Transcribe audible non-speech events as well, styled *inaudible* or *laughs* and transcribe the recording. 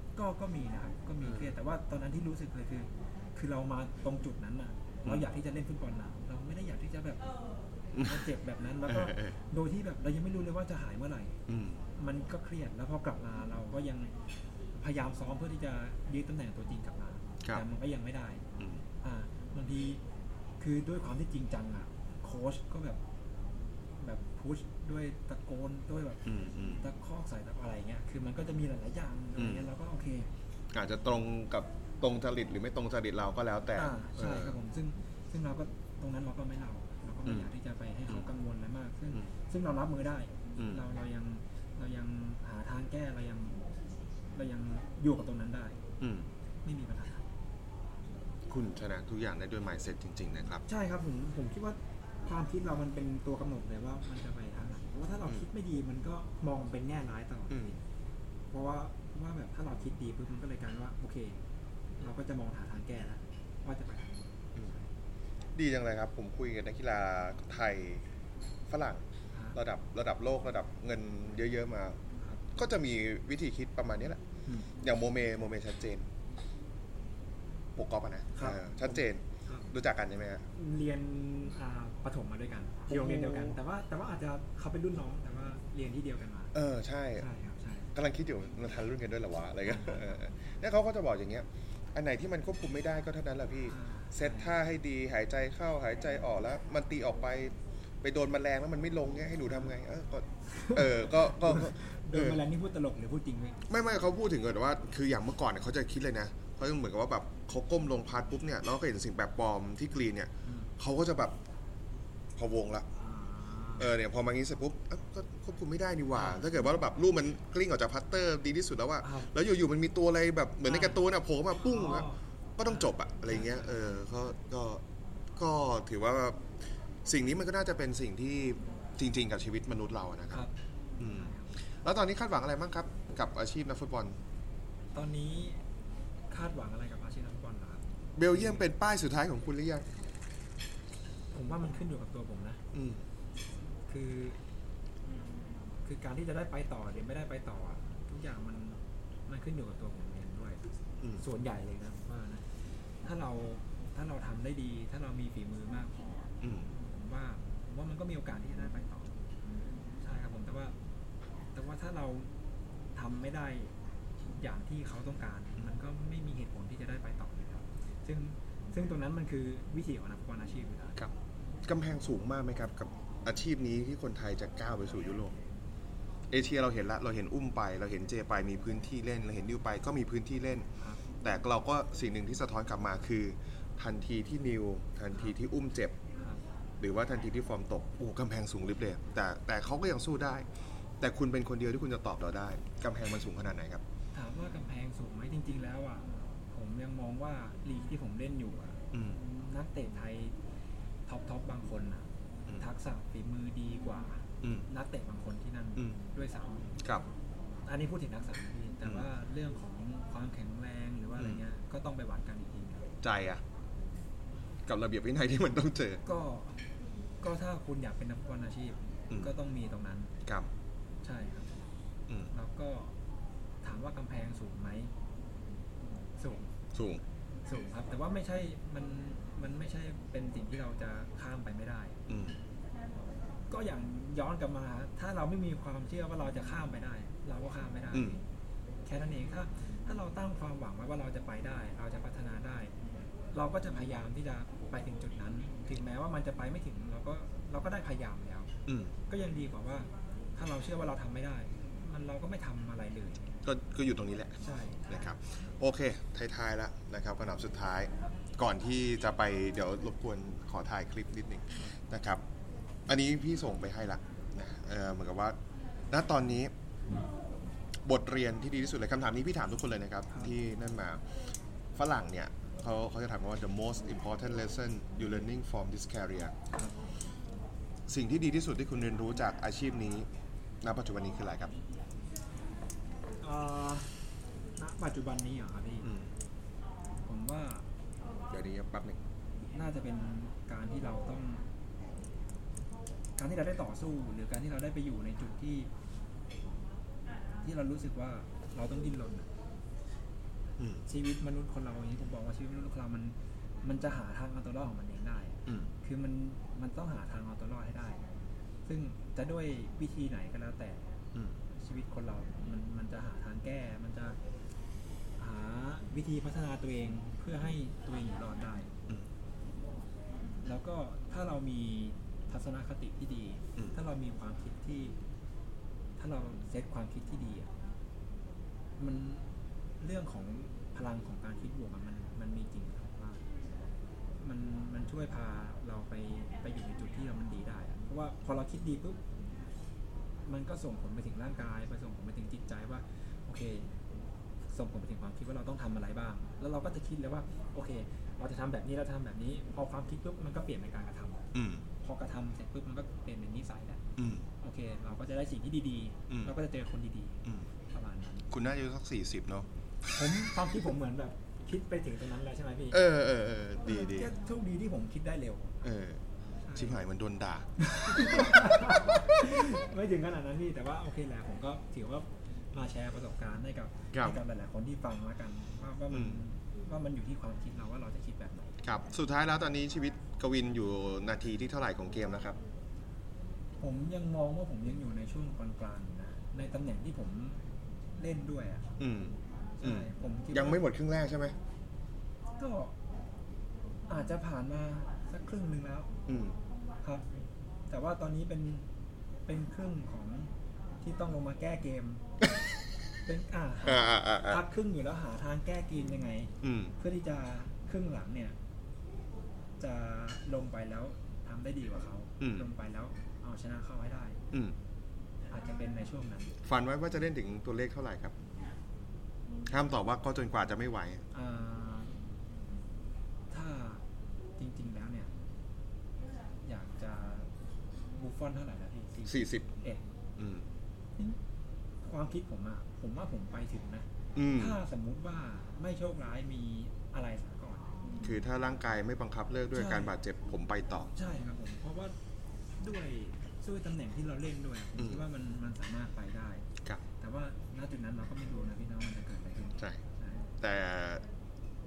ก็ก็มีนะครับก็มี อืม เครียดแต่ว่าตอนนั้นที่รู้สึกเลยคือ คือเรามาตรงจุดนั้นอ่ะ อืม เราอยากที่จะเล่นฟุตบอลนะเราไม่ได้อยากที่จะแบบ อืม มาเจ็บแบบนั้นแล้วก็ เออเออ โดยที่แบบเรายังไม่รู้เลยว่าจะหายเมื่อไหร่ อืม มันก็เครียดแล้วพอกลับมาเราก็ยัง พยายามซ้อมเพื่อที่จะยึดตำแหน่งตัวจริงกลับมา ครับ แต่มันก็ยังไม่ได้ อืม อ่าบางทีคือด้วยความที่จริงจังอ่ะโค้ชก็แบบแบบพุชด้วยตะโกนด้วยแบบ อืมอืม ตะคอกใส่ตะอะไรเงี้ยคือมันก็จะมีหลายๆอย่างอะไรเงี้ยเราก็โอเค อาจจะตรงกับตรงจริตหรือไม่ตรงจริตเราก็แล้วแต่ อ่าใช่ เออ ครับผมซึ่งซึ่งเราก็ตรงนั้นเราก็ไม่เราเราก็ไม่ อืม อยากที่จะไปให้เขา อืม กังวลอะไรมาก ซึ่ง อืม ซึ่งเรารับมือได้ อืม เราเรายังเรายังหาทางแก้เรายังเรายังอยู่กับตรงนั้นได้ อืม ไม่มีปัญหา คุณชนะทุกอย่างได้ด้วย mindset จริง ๆ นะครับ ใช่ครับผมผมคิดว่าความคิดเรามันเป็นตัวกำหนดเลยว่ามันจะไปทางไหนเพราะว่าถ้าเรา อืม คิดไม่ดีมันก็มองเป็นแง่ร้ายตลอด อืม เพราะว่าเพราะว่าแบบถ้าเราคิดดีปุ๊บมันก็เลยกลายเป็นว่าโอเค เราก็จะมองหาทางแก้แล้วว่าจะไปทางไหน อืมดีจังเลยครับ ผมคุยกับนักกีฬาไทยฝรั่ง อ่า ระดับระดับโลกระดับเงินเยอะ ๆ มา ครับ ก็จะมีวิธีคิดประมาณนี้แหละ อืม อย่างโมเมโมเมชัดเจนปกกอล์ฟอะนะครับ เออชัดเจน ครับ รู้จักกันใช่ไหมฮะ เรียนอ่าประถมมาด้วยกันอยู่โรงเรียนเดียวกัน โอ้โห แต่ว่าแต่ว่าอาจจะเขาเป็นรุ่นน้องแต่ว่าเรียนที่เดียวกันมา เออใช่ ใช่ครับใช่ กำลังคิดอยู่มันทันรุ่นกันด้วยเหรอวะอะไรเงี้ย *laughs* เออแล้วเขาก็จะบอกอย่างเงี้ย อันไหนที่มันควบคุมไม่ได้ก็เท่านั้นแหละพี่ อ่า เซตท่าให้ดีหายใจเข้าหายใจออกแล้ว มันตีออกไป ไปโดนแมลงแล้วมันไม่ลงเงี้ยให้หนูทำไง เออก็เออก็ก็ก็ โดนมาแล้วนี่พูดตลกหรือพูดจริงไหม ไม่ไม่เขาพูดถึงก่อนว่า คืออย่างเมื่อก่อนเนี่ยเขาจะคิดเลยนะเขาจะเหมือนกับว่าแบบเขาก้มลงพาดปุ๊บเนี่ยเราก็เห็นสิ่งแปลกปลอมที่กรีนเนี่ย อืม เขาก็จะแบบพะวงละ อ่า เออเนี่ยพอมางี้เสร็จปุ๊บเอ้าก็ควบคุมไม่ได้นี่หว่า อ่า ถ้าเกิดว่าแบบลูกมันกลิ้งออกจากพัตเตอร์ดีที่สุดแล้วว่า ครับ แล้วอยู่ๆมันมีตัวอะไรแบบเหมือนในการ์ตูนอะโผล่มาปุ้งอะ อ๋อ ก็ต้องจบอะอะไรเงี้ย เออ ก็ ก็ ก็ถือว่าสิ่งนี้มันก็น่าจะเป็นสิ่งที่จริง ๆ กับชีวิตมนุษย์เราอะนะค ครับ รับ อืม แล้วตอนนี้คาดหวังอะไรบ้างครับ กับอาชีพนักฟุตบอล ตอนนี้คาดหวังอะไรกับอาชีพนักฟุตบอลเหรอครับ เบลเยียมเป็นป้ายสุดท้ายของคุณหรือยัง ผมว่ามันขึ้นอยู่กับตัวผมนะ อืม คือ คือการที่จะได้ไปต่อหรือไม่ได้ไปต่ออะทุกอย่างมันมันขึ้นอยู่กับตัวผมเองด้วย อืม ส่วนใหญ่เลยนะผมว่านะถ้าเราถ้าเราทำได้ดี ถ้าเรามีฝีมือมากพอ อืม ผมว่าผมว่ามันก็มีโอกาสที่จะได้ไปต่อใช่ครับผมแต่ว่า แต่ว่าถ้าเราทำไม่ได้อย่างที่เขาต้องการ มันก็ไม่มีเหตุผลที่จะได้ไปต่ออยู่แล้วซึ่งซึ่งตรงนั้นมันคือวิถีของนักฟุตบอลอาชีพอยู่แล้ว ครับกำแพงสูงมากไหมครับ กับอาชีพนี้ที่คนไทยจะก้าวไปสู่ยุโรป เอเชียเราเห็นละ เราเห็นอุ้มไป เราเห็นเจไปมีพื้นที่เล่น เราเห็นดิวไปก็มีพื้นที่เล่น ครับ แต่เราก็สิ่งหนึ่งที่สะท้อนกลับมาคือ ทันทีที่นิว ทันทีที่อุ้มเจ็บ ครับ หรือว่าทันทีที่ฟอร์มตกโอ้กำแพงสูงริบเลยแต่แต่เขาก็ยังสู้ได้ แต่คุณเป็นคนเดียวที่คุณจะตอบเราได้ กำแพงมันสูงขนาดไหนครับ ถามว่ากำแพงสูงไหมจริง ๆ แล้วอ่ะผมยังมองว่าลีกที่ผมเล่นอยู่อ่ะ อืม นักเตะไทยท็อปทอปบางคนอ่ะ อืม ทักษะฝีมือดีกว่า อืม นักเตะบางคนที่นั่น อืม ด้วยซ้ ครับ ำอันนี้พูดถึงนักษะนะพี่แต่ อืม ว่าเรื่องของความแข็งแรงหรือว่าอะไร อืม เงี้ยก็ต้องไปวัดกันอีกทีหนึ่ง ใจอะกับระเบียบวินัยที่มันต้องเจอ ก็ก็ถ้าคุณอยากเป็นนักฟุตบอลอาชีพ อืม ก็ต้องมีตรงนั้น ครับ ใช่ครับ อืม แล้วก็ถามว่ากำแพงสูงไหมสูง สูง สูงครับ แต่ว่าไม่ใช่มันมันไม่ใช่เป็นสิ่งที่เราจะข้ามไปไม่ได้ อืม ก็อย่างย้อนกลับมา ถ้าเราไม่มีความเชื่อว่าเราจะข้ามไปได้ เราก็ข้ามไม่ได้ อืม แค่นั้นเองถ้าถ้าเราตั้งความหวังไว้ว่าเราจะไปได้ เราจะพัฒนาได้ เราก็จะพยายามที่จะไปถึงจุดนั้น ถึงแม้ว่ามันจะไปไม่ถึง เราก็เราก็ได้พยายามแล้ว อืม ก็ยังดีกว่าว่า ถ้าเราเชื่อว่าเราทำไม่ได้ มันเราก็ไม่ทำอะไรเลย ก็ก็อยู่ตรงนี้แหละ ใช่ นะครับ โอเค ท้ายๆแล้วนะครับคำถามสุดท้าย ก่อนที่จะไปเดี๋ยวรบกวนขอถ่ายคลิปนิดหนึ่งนะครับ อันนี้พี่ส่งไปให้ละนะเออเหมือนกับว่า ณ ตอนนี้ บทเรียนที่ดีที่สุดเลยคำถามนี้พี่ถามทุกคนเลยนะครับ ครับ ที่นั่นมา ฝรั่งเนี่ยเขาเขาจะถามว่า the most important lesson you learning from this career สิ่งที่ดีที่สุดที่คุณเรียนรู้จากอาชีพนี้ ณ ปัจจุบันนี้คืออะไรครับ เอ่อณปัจจุบันนี้เหรอครับพี่ อืม ผมว่า เดี๋ยวนี้แป๊บหนึ่ง น่าจะเป็นการที่เราต้อง การที่เราได้ต่อสู้ หรือการที่เราได้ไปอยู่ในจุดที่ ที่เรารู้สึกว่าเราต้องดิ้นรนอะ อืม ชีวิตมนุษย์คนเราอย่างที่ผมบอกว่าชีวิตมนุษย์คนเรามัน มันจะหาทางเอาตัวรอดของมันเองได้ อืม คือมันมันต้องหาทางเอาตัวรอดให้ได้ ซึ่งจะด้วยวิธีไหนก็แล้วแต่ อืม ชีวิตคนเรา มันมันจะหาทางแก้ มันจะ าวิธีพัฒนาตัวเองเพื่อให้ตัวเองอยู่รอดได้ อืม แล้วก็ถ้าเรามีทัศนคติที่ดี อืม ถ้าเรามีความคิดที่ ถ้าเราเซตความคิดที่ดีอะมันเรื่องของพลังของการคิดบวกอะมันมันมีจริงครับว่า มันมันช่วยพาเราไปไปอยู่ในจุดที่เรามันดีได้อะเพราะว่าพอเราคิดดีปุ๊บ มันก็ส่งผลไปถึงร่างกายไปส่งผลไปถึงจิตใจว่า โอเค ส่งผลไปถึงความคิดว่าเราต้องทำอะไรบ้าง แล้วเราก็จะคิดเลยว่า โอเค เราจะทำแบบนี้เราจะทำแบบนี้ พอความคิดปุ๊บมันก็เปลี่ยนเป็นการกระทำ อืม พอกระทำเสร็จปุ๊บมันก็เปลี่ยนเป็นนิสัยแล้ว อืม โอเค เราก็จะได้สิ่งที่ดี อืม ๆ เราก็จะเจอคนดี อืม ๆประมาณนั้น คุณน่าจะอายุสักสี่สิบเนาะ ผมความคิดผมเหมือนแบบคิดไปถึงตรงนั้นแล้วใช่ไหมพี่ เออเออเออดีดี แค่โชคดีที่ผมคิดได้เร็ว เออชิบหายเหมือนโดนด่า ไม่ถึงขนาดนั้นพี่แต่ว่าโอเคแหละผมก็ถือว่ามาแชร์ประสบการณ์ให้กับ ครับ ให้กับหลาย ๆ คนที่ฟังแล้วกันว่าว่ามัน อืม ว่ามันอยู่ที่ความคิดเราว่าเราจะคิดแบบไหน ครับ สุดท้ายแล้วตอนนี้ชีวิตกวินอยู่นาทีที่เท่าไหร่ของเกมแล้วครับ ผมยังมองว่าผมยังอยู่ในช่วงกลางๆอยู่นะในตำแหน่งที่ผมเล่นด้วยอ่ะ อืม อื ใช่ ม ผมคิด ยังไม่ห ว่าดมครึ่งแรกใช่ไหม ก็ อาจจะผ่านมาสักครึ่งหนึ่งแล้ว อืม ครับ แต่ว่าตอนนี้เป็นเป็นครึ่งของที่ต้องลงมาแก้เก *laughs* ม เป็นอ่าหา อ่าอ่าอ่าอ่า พักครึ่งอยู่แล้วหาทางแก้เกมยังไง อืม เพื่อที่จะครึ่งหลังเนี่ย จะลงไปแล้วทำได้ดีกว่าเขา อืม ลงไปแล้วเอาชนะเขาให้ได้ อืม อาจจะเป็นในช่วงนั้น ฝันไว้ว่าจะเล่นถึงตัวเลขเท่าไหร่ครับ ห้ามตอบว่าก็จนกว่าจะไม่ไหว อ่าถ้าจริงๆแล้วเนี่ย อยากจะบูฟฟอนเท่าไหร่นะพี่ สี่สิบ เอ๊ะ อืม ความคิดผมอะผมว่าผมไปถึงนะ อืม ถ้าสมมุติว่าไม่โชคร้ายมีอะไรสักก่อน คือถ้าร่างกายไม่บังคับเลิกด้วย ใช่ การบาดเจ็บผมไปต่อ ใช่ครับผม เพราะว่าด้วยด้วยตำแหน่งที่เราเล่นด้วยผมอืคิมดว่ามันมันสามารถไปได้ ครับ แต่ว่าณจุดนั้นเราก็ไม่รู้นะพี่น้องมันจะเกิดอะไรขึ้น ใช่ ใช่ แต่